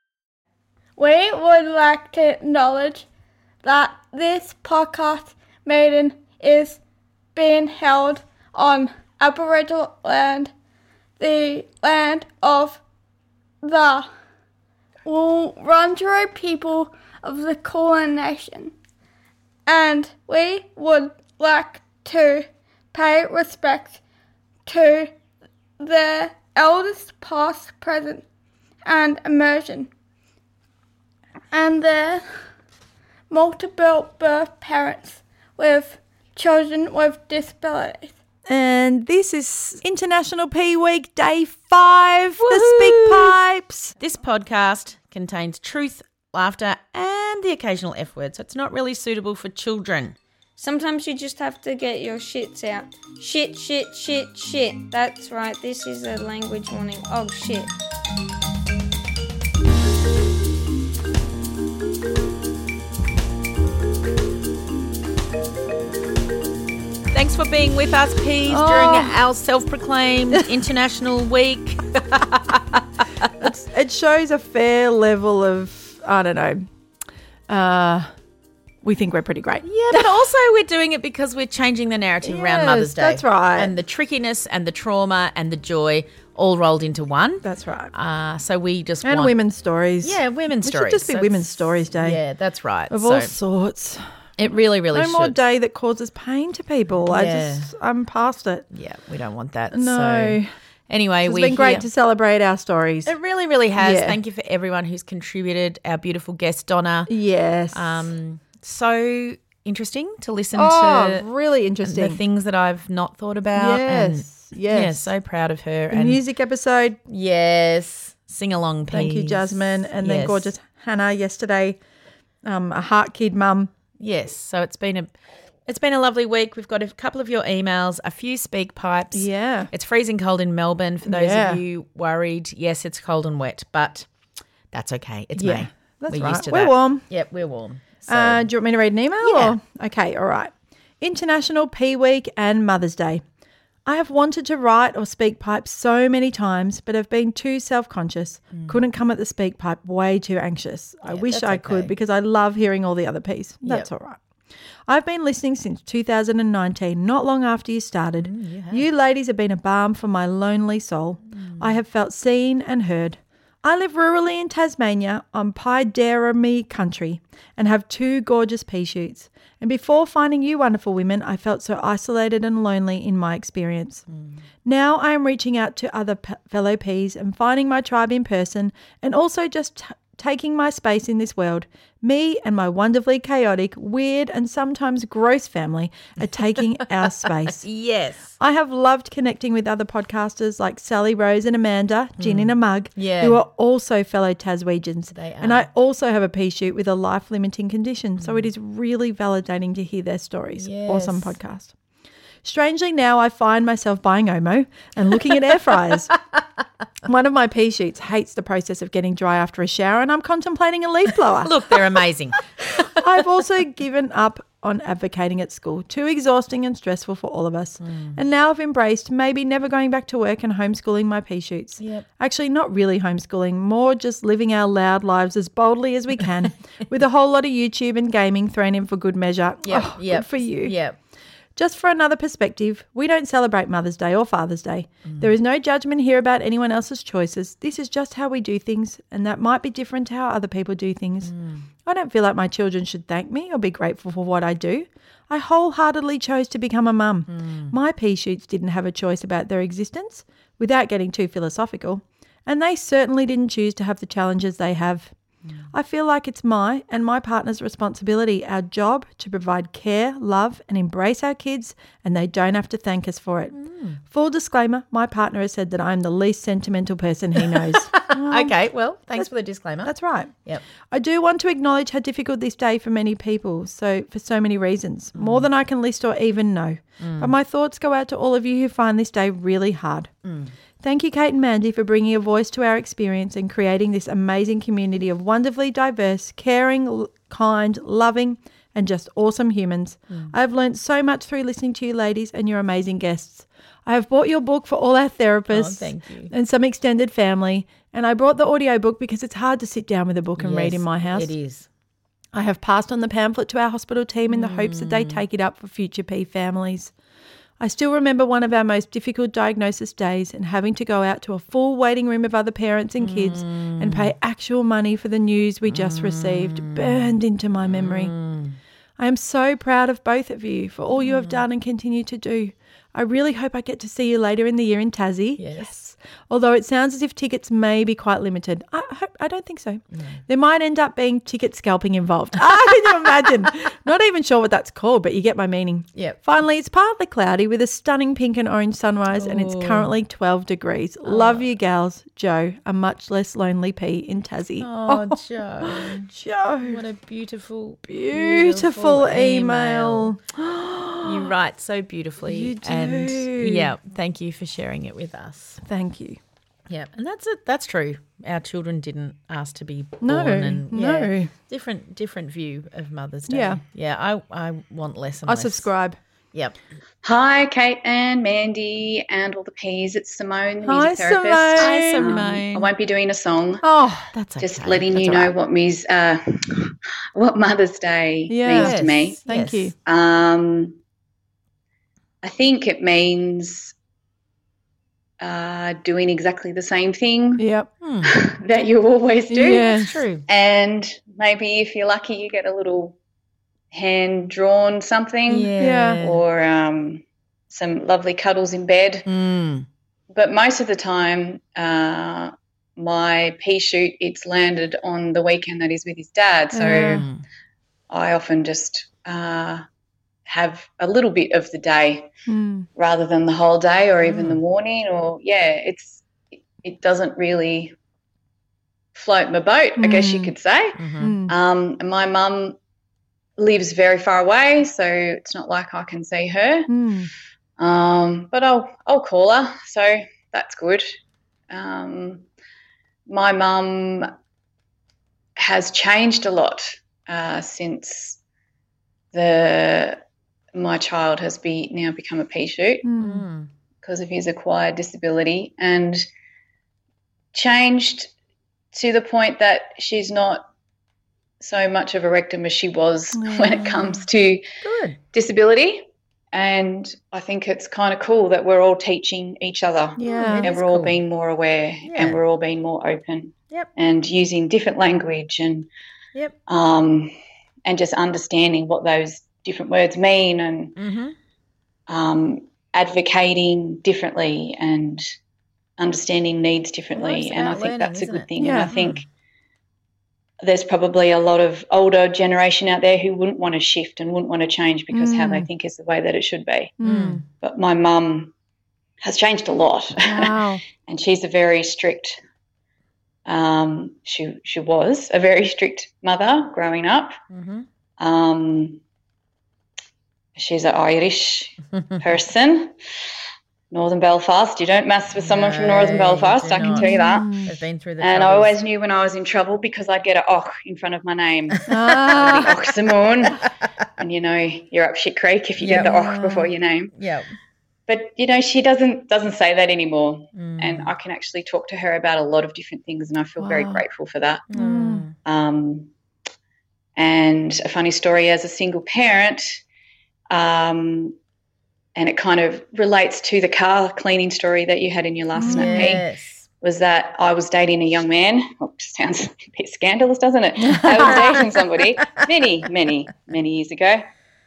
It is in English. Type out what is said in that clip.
We would like to acknowledge that this podcast maiden is being held on Aboriginal land, the land of the Wurundjeri people of the Kulin Nation, and we would like to pay respect to their elders, past, present, and emerging and their multiple birth parents with children with disabilities. And this is International Pee Week, day five. The Speak Pipes. This podcast contains truth, laughter, and the occasional F word, so it's not really suitable for children. Sometimes you just have to get your shits out. Shit, shit, shit, shit. That's right, this is a language warning. Oh shit. Thanks for being with us, Peas, during our self proclaimed International Week. It shows a fair level of, I don't know, uh, we think we're pretty great. Yeah, but also we're doing it because we're changing the narrative around Yes, Mother's Day. that's right. And the trickiness and the trauma and the joy all rolled into one. That's right. Uh, so we just and want- women's stories. Yeah, women's We should stories. just be So Women's it's- Stories Day. Yeah, that's right. Of So all sorts. it really, really No should. more day that causes pain to people. I Yeah. just, I'm past it. Yeah, we don't want that. No. So anyway, It's we been great here- to celebrate our stories. It really, really has. Yeah. Thank you for everyone who's contributed. Our beautiful guest Donna. Yes. Um, so interesting to listen oh, to really the interesting. things that I've not thought about. and- yes. yes. Yeah, so proud of her. the and music episode. yes, sing along. Thank you, piece. Jasmine. And then Yes. gorgeous Hannah yesterday, um, a heart kid mum. Yes, so it's been a it's been a lovely week. We've got a couple of your emails, a few speak pipes. Yeah. It's freezing cold in Melbourne for those Yeah. of you worried. Yes, it's cold and wet, but that's okay. It's Yeah, May. that's we're right. used to We're that. warm. Yep, we're warm. So Uh, do you want me to read an email? Yeah. Or? Okay, all right. International Pee Week and Mother's Day. I have wanted to write or speak pipe so many times, but have been too self conscious. Mm. Couldn't come at the speak pipe, way too anxious. I wish I could because I love hearing all the other piece. That's all right. I've been listening since 2019, not long after you started. Mm, you, ladies have been a balm for my lonely soul. I have felt seen and heard. I live rurally in Tasmania on Pydaramee country and have two gorgeous pea shoots. And before finding you wonderful women, I felt so isolated and lonely in my experience. Now I am reaching out to other p- fellow peas and finding my tribe in person and also just t- taking my space in this world. Me and my wonderfully chaotic, weird, and sometimes gross family are taking our space. yes, I have loved connecting with other podcasters like Sally Rose and Amanda, Gin in a Mug, Mm. Yeah. who are also fellow Taswegians. They And are. Mm. I also have a pea shoot with a life limiting condition. So it is really validating to hear their stories. Awesome Yes. podcast. Strangely, now I find myself buying Omo and looking at air fryers. One of my pea shoots hates the process of getting dry after a shower, and I'm contemplating a leaf blower. look, they're amazing. I've also given up on advocating at school. Too exhausting and stressful for all of us. Mm. And now I've embraced maybe never going back to work and homeschooling my pea shoots. Actually, not really homeschooling, more just living our loud lives as boldly as we can, with a whole lot of YouTube and gaming thrown in for good measure. Yep, Oh, yep, good for you. Yep. Just for another perspective, we don't celebrate Mother's Day or Father's Day. There is no judgment here about anyone else's choices. This is just how we do things, and that might be different to how other people do things. I don't feel like my children should thank me or be grateful for what I do. I wholeheartedly chose to become a mum. My pea shoots didn't have a choice about their existence, without getting too philosophical, and they certainly didn't choose to have the challenges they have. I feel like it's my and my partner's responsibility, our job, to provide care, love, and embrace our kids, and they don't have to thank us for it. Full disclaimer my partner has said that I'm the least sentimental person he knows. Oh, okay, well, thanks for the disclaimer. That's right. Yep. I do want to acknowledge how difficult this day for many people, so for so many reasons, more than I can list or even know. But my thoughts go out to all of you who find this day really hard. Thank you, Kate and Mandy, for bringing a voice to our experience and creating this amazing community of wonderfully diverse, caring, l- kind, loving, and just awesome humans. Mm. I have learned so much through listening to you ladies and your amazing guests. I have bought your book for all our therapists Oh, thank you. and some extended family, and I brought the audiobook because it's hard to sit down with a book and read Yes, in my house. It is. I have passed on the pamphlet to our hospital team in the hopes that they Mm. take it up for future P families. I still remember one of our most difficult diagnosis days and having to go out to a full waiting room of other parents and kids and pay Mm. actual money for the news we just received burned into my memory. Mm. I am so proud of both of you for all you have done and continue to do. I really hope I get to see you later in the year in Tassie. Yes. Although it sounds as if tickets may be quite limited. I hope, I don't think so. There might end up being ticket scalping involved. I can imagine. Not even sure what that's called, but you get my meaning. Yep. Finally, it's partly cloudy with a stunning pink and orange sunrise, and it's currently 12 degrees. Love you, gals. Joe, a much less lonely pea in Tassie. Oh, Joe. Joe. What a beautiful, Beautiful email. You write so beautifully. You And do. yeah, thank you for sharing it with us. Thank you. Yeah, and that's it. That's true. Our children didn't ask to be born. No, and, yeah, no. different different view of Mother's Day. Yeah. yeah. I I want less and I less. subscribe. Yep. Hi, Kate and Mandy and all the peas. It's Simone, the Hi, music therapist. Simone. Hi, Um, I won't be doing a song. Oh, That's okay. Just letting That's you all know right. what me's, uh, what Mother's Day means Yes. to me. Thank you. Um, I think it means uh, doing exactly the same thing yep. Hmm, that you always do. Yes. That's true. And maybe if you're lucky, you get a little hand drawn something Yeah. or um, some lovely cuddles in bed. Mm. But most of the time, uh, my pea shoot it's landed on the weekend that he's with his dad. So Mm. I often just uh, have a little bit of the day Mm. rather than the whole day or even Mm. the morning. Or yeah, it's it doesn't really float my boat, I guess you Mm. could say. Mhm. Mm. Um, and my mum lives very far away, so it's not like I can see her. Mm. Um, but I'll I'll call her, so that's good. Um, my mum has changed a lot uh, since the my child has be now become a pea shoot Mm. Mm. because of his acquired disability and changed to the point that she's not so much of a rectum as she was when it Yeah. comes to Good. disability. And I think it's kind of cool that we're all teaching each other Yeah. it and is we're all cool. being more aware Yeah. and we're all being more open Yep. and using different language and Yep. um, and just understanding what those different words mean and Mm-hmm. um, advocating differently and understanding needs differently. it's and I about think learning, that's a isn't good it? thing. Yeah. And I think there's probably a lot of older generation out there who wouldn't want to shift and wouldn't want to change because how they think is the way that it should be. Mm. But my mum has changed a lot, Wow. and she's a very strict. Um, she she was a very strict mother growing up. Mm-hmm. Um, she's an Irish Mm-hmm. person, Northern Belfast. You don't mess with someone from Northern No, you Belfast, do I can not. tell you that. Hmm. I've been through the. And I troubles. always knew when I was in trouble because I'd get a och in front of my name. I'd be Ah. och Simone. And you know, you're up shit creek if you get Yeah. the och before your name. Yeah. But you know, she doesn't doesn't say that anymore. Mm. And I can actually talk to her about a lot of different things and I feel very Wow. grateful for that. Mm. Um, and a funny story as a single parent, um, and it kind of relates to the car cleaning story that you had in your last snack meet, Yes. was that I was dating a young man. Oh, sounds a bit scandalous, doesn't it? I was dating somebody many, many, many years ago,